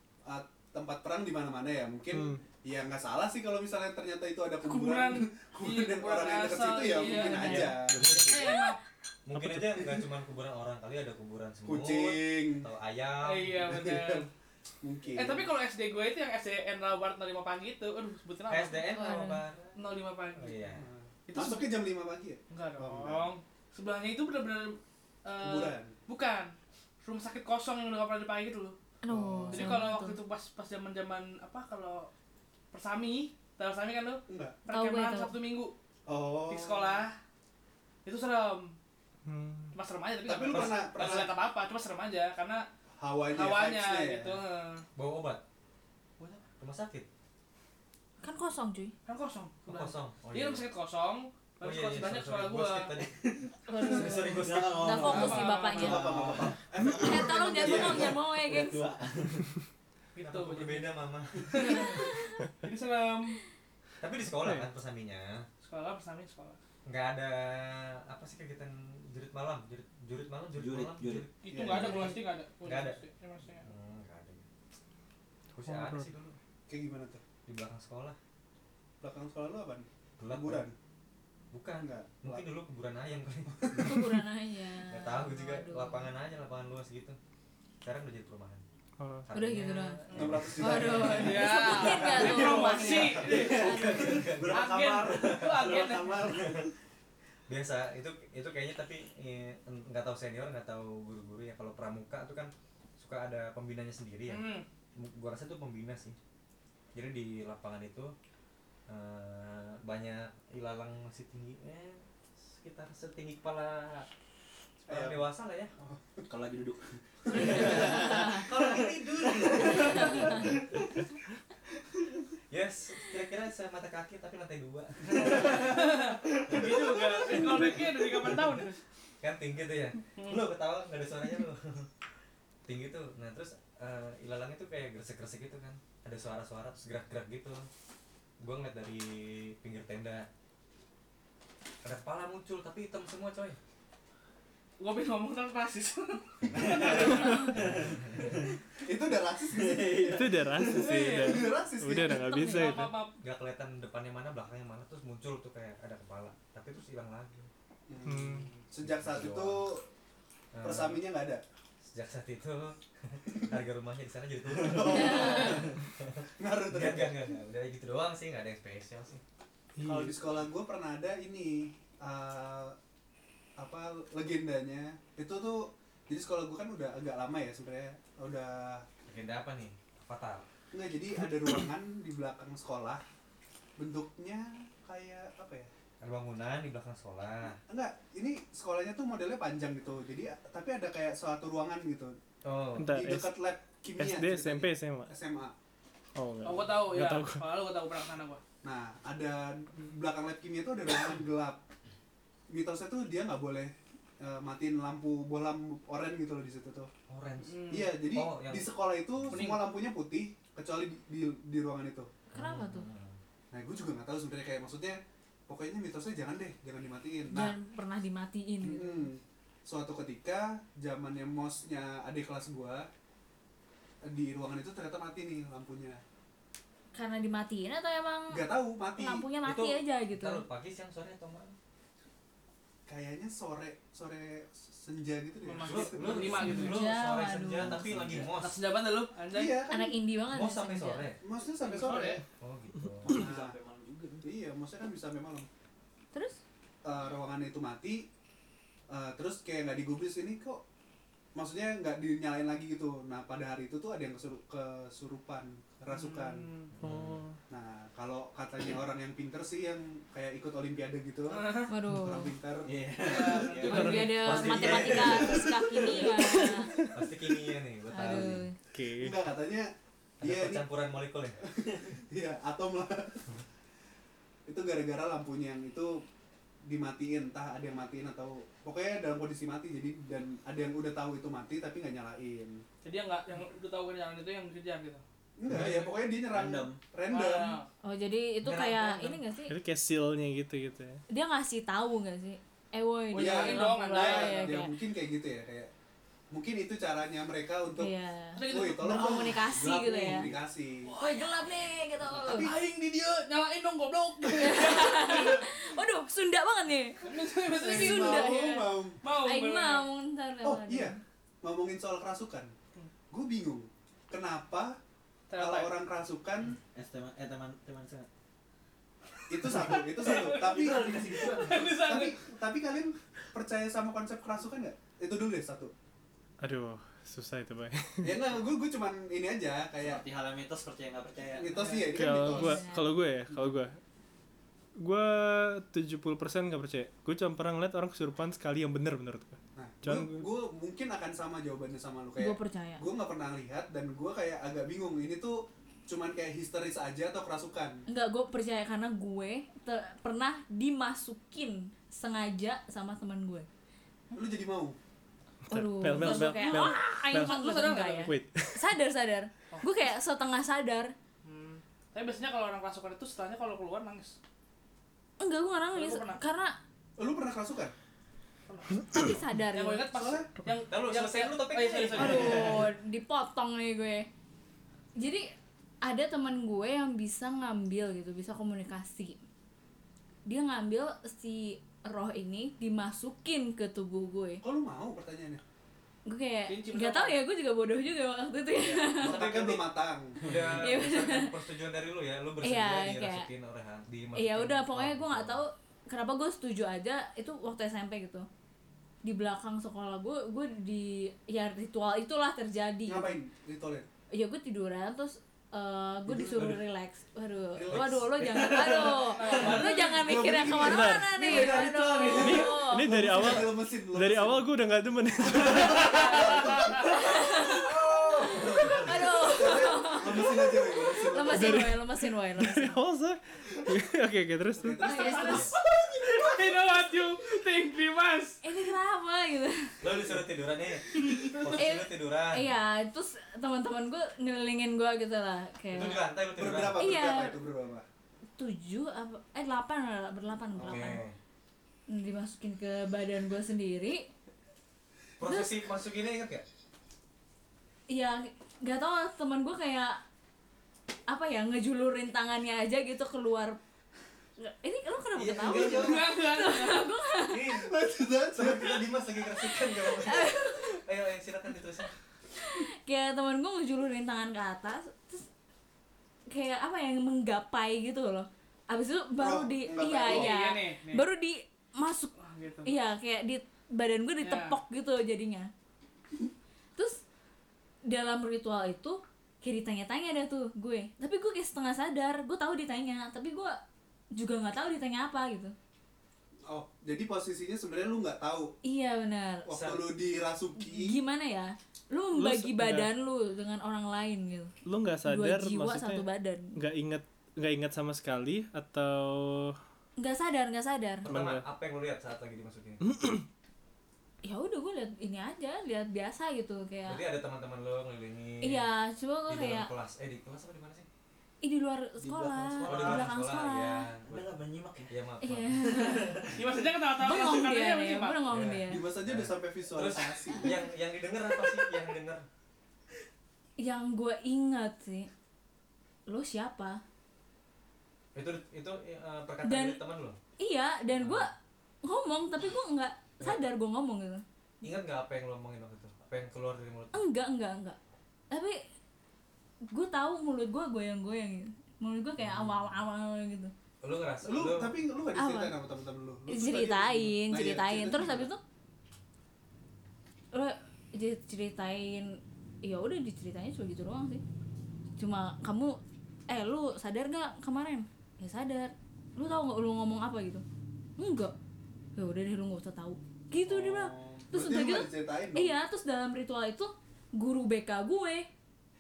uh, tempat perang di mana-mana ya mungkin Hmm. ya nggak salah sih kalau misalnya ternyata itu ada Kuburan. kuburan kuburan dan Iya, orang yang dekat asal, situ ya iya, mungkin iya. aja Eh, emang. Mungkin aja nggak cuma kuburan orang kali ada kuburan semut kucing atau ayam. Iya bener. mungkin Eh tapi kalau SD gue itu yang SDN Raubat 05 pagi itu, aduh sebutin apa? SDN apa? Bang? 05 Oh, pagi. Iya. itu masuknya jam 5 pagi ya Enggak Oh, dong. Sebelahnya itu benar-benar eh, kuburan bukan rumah sakit kosong yang udah nggak pernah dipakai gitu loh. Aduh. Jadi serem kalau waktu tuh. itu pas pas zaman-zaman apa kalau persami, tahu persami kan lu? enggak Tahu gue, Perkemahan tahu. Sabtu Minggu oh di sekolah. Itu serem. Hmm. Cuma serem aja tapi Tapi nggak lu pers- pernah- pers- pernah- nggak apa-apa, cuma serem aja karena hawanya hawanya vibes-nya ya. gitu. eh. Bawa obat. Buat apa? Rumah sakit. Kan kosong cuy. Kan kosong. Oh, sebelah. kosong. Oh, Iya, Dia rumah sakit kosong. Terus sekolah sebelahnya iya, sekolah sorry, sorry. Gua gua. Gitu. skip tadi. Waduh. fokus. Nggak akan Nggak ngomong. fokus ya, nih bapaknya. Nggak apa-apa, Iya. nggak apa-apa. Eh tolong jangan bengong, jangan bengong ya Udah gengs tua. gitu Kenapa aku berbeda mama? jadi serem Tapi di sekolah kan pesandinya sekolah persamanya sekolah nggak ada apa sih kegiatan jurit malam, jurit jurit malam, jurit, Jurit, malam, jurit. itu Iya, nggak ada iya. kelas nggak ada Nggak ada. Emang sih, ya. Hmm, nggak ada. Aku sih ada sih dulu Kayak gimana tuh? di belakang sekolah. Belakang sekolah lu apa nih? Gelap Kuburan? Bukan. Enggak. Mungkin dulu kuburan ayam kali. Kuburan aja Gak tahu gue juga Aduh. lapangan aja lapangan luas gitu. Sekarang udah jadi perumahan. Oh. Udah gitu doang. 600 juta. Waduh, Iya. disebutin gak Ini tuh promosi. rumahnya? Berapa Agen. kamar? Itu agen. Berapa kamar? biasa itu itu kayaknya tapi eh, en- nggak tahu senior nggak tahu guru-guru ya kalau pramuka itu kan suka ada pembinanya sendiri ya Hmm. M- gua rasa itu pembina sih jadi di lapangan itu eh, banyak ilalang masih tinggi eh, sekitar setinggi kepala orang Ayam. dewasa lah ya Kalau lagi duduk. kalau lagi tidur yes kira-kira semata kaki tapi lantai dua Tinggi juga. Eh, Kalau Becky ada di kapan tahun itu? kan tinggi tuh ya lu ketawa nggak ada suaranya lu tinggi tuh nah terus eh, ilalangnya tuh kayak gresek-gresek gitu kan ada suara-suara terus gerak-gerak gitu gua ngeliat dari pinggir tenda ada kepala muncul tapi hitam semua coy Gue pengen ngomong tentang rasis. Itu udah rasis gitu. itu udah rasis sih udah Udah rasis gitu. iya. udah udah nggak bisa Maaf, itu maaf, maaf. nggak kelihatan depannya mana belakangnya mana terus muncul tuh kayak ada kepala tapi terus hilang lagi Hmm. Sejak saat itu Eh, persaminya nggak ada. sejak saat itu harga rumahnya di sana jadi turun Ngaruh Nggak, nggak, ternyata. nggak, nggak. udah gitu doang sih nggak ada yang spesial sih Kalau di sekolah gue pernah ada ini eh, apa legendanya itu tuh jadi sekolah gue kan udah agak lama ya sebenarnya udah legenda apa nih fatal Enggak, jadi ada ruangan di belakang sekolah. Bentuknya kayak apa ya? ada bangunan di belakang sekolah Enggak, ini sekolahnya tuh modelnya panjang gitu. Jadi tapi ada kayak suatu ruangan gitu. oh Bentar, di dekat lab kimia. SD ceritanya. SMP SMA SMA. oh enggak Oh, gue tahu ya. Nggak tahu. Kalau gue tahu pernah kesana gue. Nah, ada di belakang lab kimia tuh ada ruangan gelap. Mitosnya tuh dia nggak boleh eh, matiin lampu bolam oranye gitu loh di situ tuh. orange Hmm. Iya, jadi Oh, yang- di sekolah itu Kuning. semua lampunya putih kecuali di, di, di ruangan itu. Kenapa tuh? Hmm. Nah, gue juga nggak tahu sebenarnya kayak maksudnya pokoknya mitosnya jangan deh, jangan dimatiin. Nah, Jangan pernah dimatiin gitu Hmm. Suatu ketika zamannya mosnya adik kelas gua di ruangan itu ternyata mati nih lampunya. Karena dimatiin atau emang Gak tahu mati. lampunya mati aja gitu Taruh pagi siang sore atau malam. Kayaknya sore sore senja gitu deh. Memang Lu gitu. lu Lima gitu. Lu Senja, sore waduh. senja tapi lagi mos. Anak sejabat dah lu, anjay. Iya kan? Anak indie banget Mos ya, sampai senja. sore. Mosnya sampai sore. Nah, Oh gitu. ya. Bisa sampai malam juga. Iya, mosnya kan bisa sampai malam. Terus? Eh, ruangan itu mati. eh, terus kayak nggak digubris ini kok maksudnya nggak dinyalain lagi gitu. Nah pada hari itu tuh ada yang kesuru- kesurupan, kerasukan. Hmm. oh Nah kalau katanya orang yang pinter sih yang kayak ikut olimpiade gitu. Waduh orang pintar Iya. Kalau dia ada Pasti dia. matematika fisika kimia Pasti kimia nih, gua tahu nih. Aduh oke enggak katanya Ada iya ini percampuran molekul ya. iya atom lah itu gara-gara lampunya yang itu dimatiin entah ada yang matiin atau pokoknya dalam kondisi mati jadi dan ada yang udah tahu itu mati tapi nggak nyalain Jadi yang nggak yang udah tahu kan jalan itu yang dikejar gitu. enggak ya pokoknya dia nyerang Random. random Ah, Oh jadi itu Nyerang kayak kan? random. ini gak sih? itu kayak sealnya gitu gitu ya Dia ngasih tahu gak sih? Eh woi Oh, dia iya, nyalain dong, lampu, ada. ya, ya, kayak- mungkin kayak gitu ya kayak mungkin itu caranya mereka untuk Iya Tapi gitu, woi tolong dong, Berkomunikasi gelap gitu nih, ya komunikasi Woi gelap nih gitu aing di dia nyalain dong goblok. Waduh Sunda banget nih Maksudnya Sunda gitu. ya. mau Mau. Aing bener-bener. mau ntar oh kalau ada. iya ngomongin soal kerasukan gue bingung kenapa kalau Ternyata- orang kerasukan Eh teman eh teman teman saya. itu satu itu satu tapi Kita dikasih gitu. Di sana. tapi tapi kalian percaya sama konsep kerasukan nggak itu dulu deh satu aduh susah itu bay ya nggak gue gue cuman ini aja kayak Seperti hal yang mitos percaya nggak percaya. mitos sih ya ini kan kalau mitos. gue kalau gue ya kalau gue gue 70% gak percaya gue cuma pernah ngeliat orang kesurupan sekali yang bener menurut gue nah gue Cuman gua- gue mungkin akan sama jawabannya sama lu Gue kayak percaya gue nggak pernah lihat dan gue kayak agak bingung ini tuh cuman kayak histeris aja atau kerasukan Enggak, gue percaya karena gue te- pernah dimasukin sengaja sama teman gue. lu jadi mau Aduh, Mel, Mel, terus gue Mel, kayak, Mel. wah, anjing Mel. banget." Lu sadar Enggak nggak ya? Wait, Sadar, sadar. Oh. Gue kayak setengah sadar. Hmm. Tapi biasanya kalau orang kerasukan itu setelahnya kalau keluar nangis. Enggak, gue nggak nangis. Lu pernah? Karena, lu pernah kerasukan tapi sadar. Yang gue ya. ingat pas Soalnya- yang Ntar lu, yang- selesaiin lu topiknya. Oh, iya, sorry, sorry. Aduh, dipotong nih gue. Jadi ada teman gue yang bisa ngambil gitu, bisa komunikasi. Dia ngambil si roh ini dimasukin ke tubuh gue. kok lu mau pertanyaannya Gue kayak Cincin nggak tahu apa? ya, gue juga bodoh juga waktu itu ya. otaknya kan belum matang udah Iya. misalkan persetujuan dari lu ya lu bersedia Iya, dirasukin oleh Han- dimasukin. Iya udah, pokoknya gue nggak tahu kenapa gue setuju aja itu waktu SMP gitu. Di belakang sekolah gue, gue di ya ritual itulah terjadi. gitu. ngapain di toilet ya gue tiduran terus eh gue disuruh relax waduh Relax. waduh lo jangan aduh lo jangan mikir yang kemana-mana Bentar. nih Ini beda ritual nih. aduh ini dari awal Lo mesin, lo dari mesin. awal gue udah nggak demen. aduh lemesin aja weh, lemesin. lemesin Dari- woi lemesin woi dari lemesin awal saya. Oke oke terus Oke, terus. Nah, terus, ya, terus, terus. I know what you think, Dimas. "Eh, ini kenapa gitu lu disuruh tiduran ya? nih posisi Eh, lu tiduran iya terus teman-teman gue ngelilingin gue gitu lah itu di kayak lantai lu tiduran berberapa Iya. berberapa itu berberapa tujuh apa eh delapan berlapan oke berlapan dimasukin ke badan gue sendiri prosesi masukinnya inget gak ya nggak tahu teman gue kayak apa ya ngejulurin tangannya aja gitu keluar Nggak, ini lo kenapa Iya, ketawa iya, iya. Enggak, enggak. Ih, lanjut aja sama kita Dimas lagi kerasukan gak apa-apa ayo ayo silakan diterusin kayak teman gue ngejulurin tangan ke atas terus kayak apa yang menggapai gitu loh abis itu baru Oh, di menggapai. iya Oh, iya iya nih, nih. baru di masuk Wah, gitu. iya kayak di badan gue ditepok gitu jadinya terus dalam ritual itu kayak ditanya-tanya dah tuh gue tapi gue kayak setengah sadar gue tahu ditanya tapi gue juga nggak tahu ditanya apa gitu oh jadi posisinya sebenarnya lu nggak tahu iya benar Sa- waktu lu dirasuki gimana ya Lu lu membagi se- badan lu dengan orang lain gitu Lu nggak dua sadar jiwa satu maksudnya badan nggak inget nggak ingat sama sekali atau nggak sadar nggak sadar pertama Bener. apa yang lu lihat saat lagi dimasukin ya udah gue lihat ini aja lihat biasa gitu kayak berarti ada teman-teman lu ngelilingi iya cuma di gue dalam kayak kelas eh di kelas apa di mana sih ih di luar sekolah Oh, di belakang sekolah ya Udah nggak menyimak ya. iya maaf iya maaf. Dimas aja ketawa-tawa bengong kerasukannya dia ya, apa sih, nih Pak? bengong Iya. dia Dimas aja udah sampai terus visualisasi yang yang didengar apa sih yang didengar yang gue ingat sih lo siapa itu itu eh, perkataan Dan- dari teman lo iya dan gue ngomong tapi gue nggak sadar gue ngomong gitu ingat nggak apa yang lo omongin waktu itu apa yang keluar dari mulut enggak enggak enggak tapi gue tahu mulut gue goyang-goyang gitu mulut gue kayak awal-awal gitu lo ngerasa lu tapi lu gak diceritain Apa? sama temen-temen lu Lu terus ceritain tadi- Nah, iya, ceritain terus ceritain. habis itu lo jadi ceritain ya udah diceritanya cuma gitu doang sih cuma kamu eh lu sadar nggak kemarin ya sadar lu tahu nggak lu ngomong apa gitu enggak ya udah deh lu nggak usah tahu gitu dia bilang terus Oh, udah Berarti lu gitu gak diceritain dong? iya terus dalam ritual itu guru BK gue